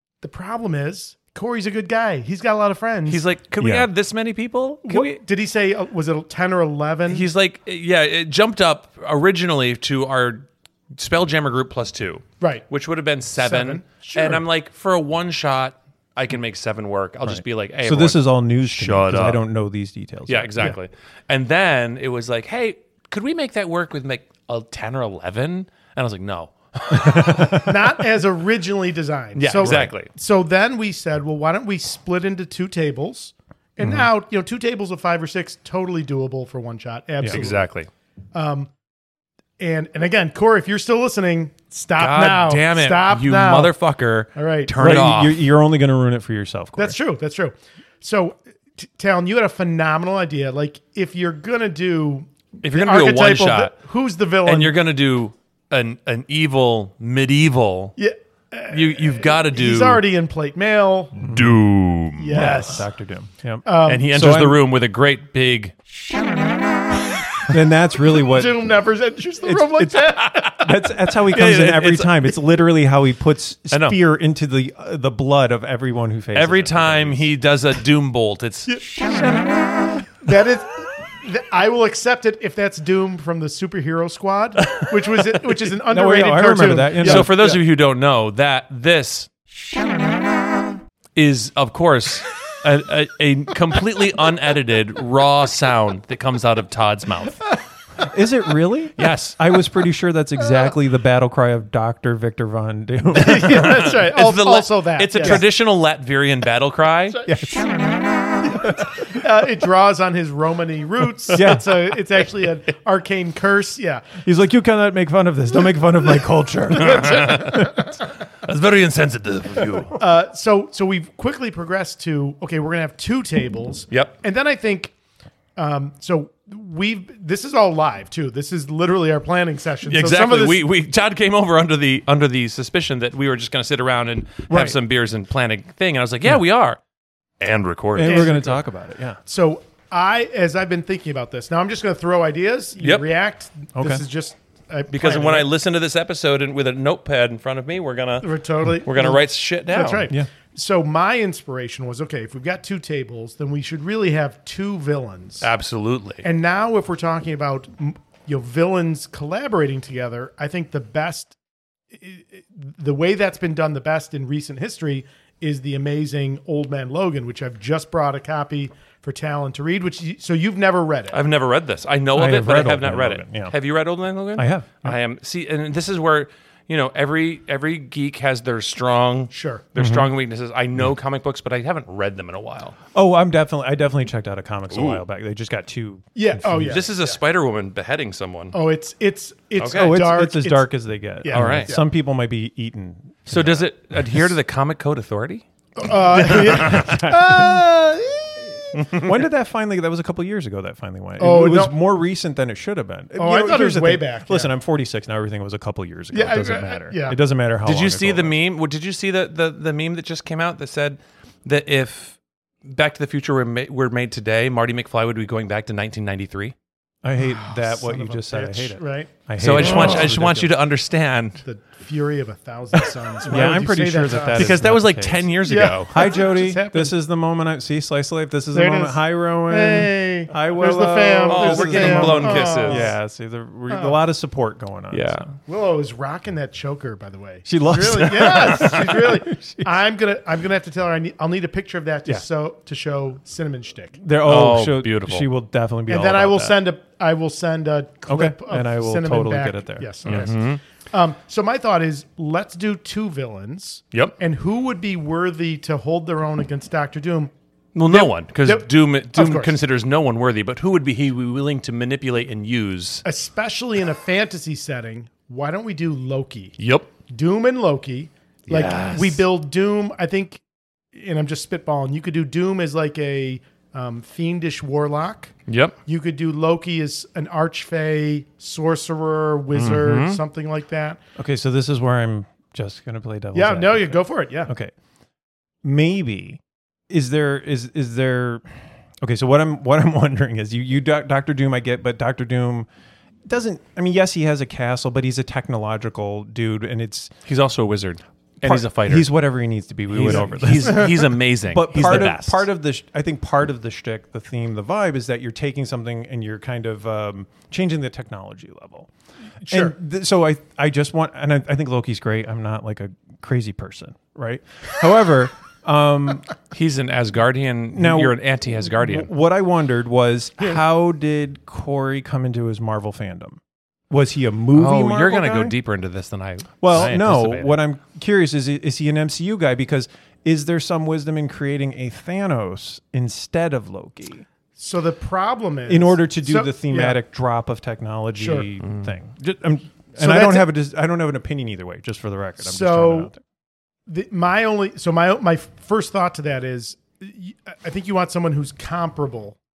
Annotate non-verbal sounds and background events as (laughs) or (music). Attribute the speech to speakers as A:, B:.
A: The problem is Corey's a good guy. He's got a lot of friends.
B: He's like, could we
C: Yeah.
B: add this many people? Can
A: What-
B: we?
A: did he say uh, was it ten or eleven?
B: He's like, yeah, it jumped up originally to our Spelljammer group plus two,
A: Right.
B: Which would have been seven.
A: Seven, sure.
B: And I'm like, for a one shot, I can make seven work. I'll just be like, hey,
C: So this
B: everyone-
C: is all news to me,
B: Shut
C: 'cause I
B: up.
C: don't know these details.
B: yeah, exactly. And then it was like, hey, could we make that work with like a ten or eleven? And I was like, no.
A: not as originally designed.
B: Yeah, exactly.
A: So then we said, well, why don't we split into two tables? And
B: Mm-hmm.
A: now, you know, two tables of five or six, totally doable for one shot. Absolutely.
B: Exactly.
A: And and again, Corey, if you're still listening, stop
B: God
A: now.
B: damn it,
A: Stop
B: you
A: now.
B: motherfucker!
A: All right.
B: turn
C: Right,
B: it off.
C: You're, you're only going to ruin it for yourself. Corey.
A: That's true. That's true. So, t- Talon, you had a phenomenal idea. Like, if you're gonna do,
B: if you're gonna do a one
A: archetypal
B: shot,
A: vi- who's the villain?
B: and you're gonna do an an evil medieval,
A: yeah,
B: you you've got to do
A: he's already in plate mail.
B: doom.
A: Yes.
C: (laughs) Doctor Doom. Yeah.
A: Uh,
C: (laughs)
A: Um,
B: and he enters the
C: I'm-
B: room with a great big.
C: and that's
A: (laughs)
C: really what
A: Doom never enters the
C: It's-
A: room like
C: it's-
A: that.
C: that's that's how he comes
B: yeah,
C: in every
B: it's-
C: time. It's literally how he puts
B: know.
C: spear into the uh, the blood of everyone who faces
B: Every
C: him.
B: time he does a doom bolt, it's
A: That is, th- I will accept it if that's Doom from the Superhero Squad, which was which
C: (laughs)
A: is an underrated
C: I
A: cartoon.
C: remember that, yeah.
A: Yeah.
B: so. For those of you who don't know, that this is of course a, a, a completely (laughs) unedited raw sound that comes out of Todd's
A: (laughs)
B: mouth.
C: Is it really?
B: (laughs) Yes.
C: I was pretty sure that's exactly the battle cry of Doctor Victor Von
A: (laughs)
C: Doom. (laughs)
A: Yeah, that's right. Al-
B: It's the
A: Also,
B: La-
A: that
B: It's a
A: yes.
B: traditional Latvian
A: (laughs)
B: battle cry.
A: Uh, it draws on his Romany roots.
C: (laughs) Yeah.
A: It's a, it's actually an arcane curse. Yeah,
C: He's like, you cannot make fun of this. Don't make fun of
B: (laughs)
C: my culture.
B: That's very insensitive of you.
A: (laughs) so so we've quickly progressed to okay we're gonna have two tables
B: Yep.
A: and then i think um so we've this is all live too this is literally our planning session So some of
B: Exactly.
A: this-
B: we, we Todd came over under the under the suspicion that we were just going to sit around and
A: Right.
B: have some beers and plan a thing, and I was like, "Yeah, we are." And record.
C: and (laughs) we're going to talk about it. Yeah.
A: so i as i've been thinking about this now i'm just gonna throw ideas you
B: Yep.
A: react
C: Okay.
A: this is just I
B: because
A: planned
B: when
A: it.
B: I listen to this episode and with a notepad in front of me, we're gonna
A: we're totally
B: we're gonna write shit down.
A: That's right.
C: Yeah.
A: So my inspiration was okay. If we've got two tables, then we should really have two villains.
B: Ah. Absolutely.
A: And now, if we're talking about m- you know villains collaborating together, I think the best, the way that's been done the best in recent history is the amazing Old Man Logan, which I've just brought a copy for Talon to read. Which you, so you've never read it.
B: I've never read this. I know
C: I
B: of it,
C: have
B: but I
C: read
B: have
C: Old
B: not
C: Man
B: read
C: Logan,
B: it.
C: yeah.
B: Have you read Old Man Logan?
C: I have,
B: I am. See, and this is where you know every every geek has their strong
A: Sure.
C: Mm-hmm.
B: their strong weaknesses. I know comic books, but I haven't read them in a while.
C: Oh, I'm definitely. I definitely checked out a comics a while back. They just got two.
A: yeah. Oh yeah.
B: This is a Spider Woman beheading someone.
A: oh, it's it's it's
B: Okay. Oh,
C: It's,
A: dark.
C: it's as dark as they get.
A: Yeah.
B: All right.
C: Some people might be
A: (laughs)
C: eaten.
B: so does it adhere to the comic code authority?
A: uh, (laughs)
C: (laughs) when did that finally? That was a couple years ago. That finally went.
A: Oh,
C: it was
A: no. Oh,
C: more recent than it should have been.
A: I thought it
C: here's
A: was
C: the
A: way
C: thing.
A: back,
C: Listen,
A: yeah.
C: I'm 46 now. Everything was a couple years ago.
A: Yeah, I-
C: it doesn't
A: I-
C: matter.
A: yeah.
C: It doesn't matter how.
B: Did
C: long
B: you see
C: ago
B: the
C: it was.
B: meme? Well, Did you see the, the the meme that just came out that said that if Back to the Future were, ma- were made today, Marty McFly would be going back to 1993?
C: I hate that.
A: Oh, Son
C: What you
A: of a
C: just said. I
A: bitch,
C: hate it.
A: Right.
C: I hate
B: So I
C: it.
B: just want I just want you to understand
A: The fury of a thousand suns. Why
C: Yeah,
A: would
C: I'm
A: you
C: pretty
A: say
C: sure that
A: to
C: that
A: us?
C: is-
B: because that
C: not
B: was
C: the
B: like
C: case.
B: ten years
A: Yeah. (laughs)
B: ago.
C: Hi
A: What
C: Jody,
A: just happened?
C: this is the moment I see slice of life. This is
A: There it
C: the moment.
A: is.
C: Hi Rowan.
A: Hey,
C: Hi
A: there's
C: Willow.
A: the fam.
B: Oh,
A: there's
B: we're
A: the
B: getting
A: fam.
B: blown
A: Oh.
B: kisses.
C: Yeah, see, there, we a lot of support going on.
B: Yeah.
C: so.
A: Willow is rocking that choker, by the
C: (laughs)
A: way.
C: She loves
A: really, yes,
C: (laughs)
A: she's really. I'm gonna, I'm gonna have to tell her. I need, I'll need a picture of that to
C: Yeah.
A: so to show cinnamon stick,
C: There, oh,
B: Oh,
C: she'll-
B: beautiful.
C: She will definitely be.
A: and
C: all
A: then I
C: about
A: will
C: that.
A: send a, I will send a clip,
C: Okay,
A: of
C: and I will
A: cinnamon
C: totally
A: back.
C: get it there. Mm-hmm.
A: Yes, yes. Um, so my thought is, let's do two villains.
B: Yep.
A: And who would be worthy to hold their own against Doctor Doom?
B: Well, no one, because
A: Yep.
B: Doom Doom
A: course.
B: considers no one worthy. But who would be he be willing to manipulate and use?
A: especially in a fantasy setting, why don't we do Loki?
B: Yep.
A: Doom and Loki. Like
B: Yes.
A: we build Doom, I think, and I'm just spitballing. You could do Doom as like a um, fiendish warlock.
B: Yep.
A: You could do Loki as an archfey, sorcerer, wizard,
C: Mm-hmm.
A: something like that.
C: Okay, so this is where I'm just gonna play devil's.
A: yeah, no,
C: advocate.
A: you go for it. Yeah.
C: Okay, maybe is there is is there? Okay, so what I'm what I'm (laughs) wondering is you you Doctor Doom I get, but Doctor Doom doesn't. I mean, yes, he has a castle, but he's a technological dude, and it's
B: He's also a wizard, and he's a fighter.
C: He's whatever he needs to be.
B: (laughs)
C: We
B: he's,
C: went over this.
B: he's, he's amazing.
C: But
B: he's
C: part
B: the
C: of
B: best.
C: part of the sh- I think part of the shtick, the theme, the vibe is that you're taking something and you're kind of um, changing the technology level.
A: Sure.
C: And th- so I I just want and I, I think Loki's great. I'm not like a crazy person, right?
B: (laughs)
C: However, um,
B: he's an Asgardian.
C: Now-
B: you're an anti-Asgardian.
C: what I wondered was how did Corey come into his Marvel fandom? Was he a movie?
B: oh,
C: Marvel
B: you're gonna
C: guy?
B: go deeper into this than I. than I
C: Well, no.
B: anticipated.
C: What I'm curious is is he an MCU guy? Because is there some wisdom in creating a Thanos instead of Loki
A: So the problem is
C: in order to do
A: So-
C: the thematic drop of technology
A: Sure.
C: thing? Ju- I'm-
A: So
C: and I don't
A: that's-
C: have a dis- I don't have an opinion either way. Just for the record, I'm just
A: So-
C: throwing it out there.
A: the, my only so my my first thought to that is y- I think you want someone who's comparable,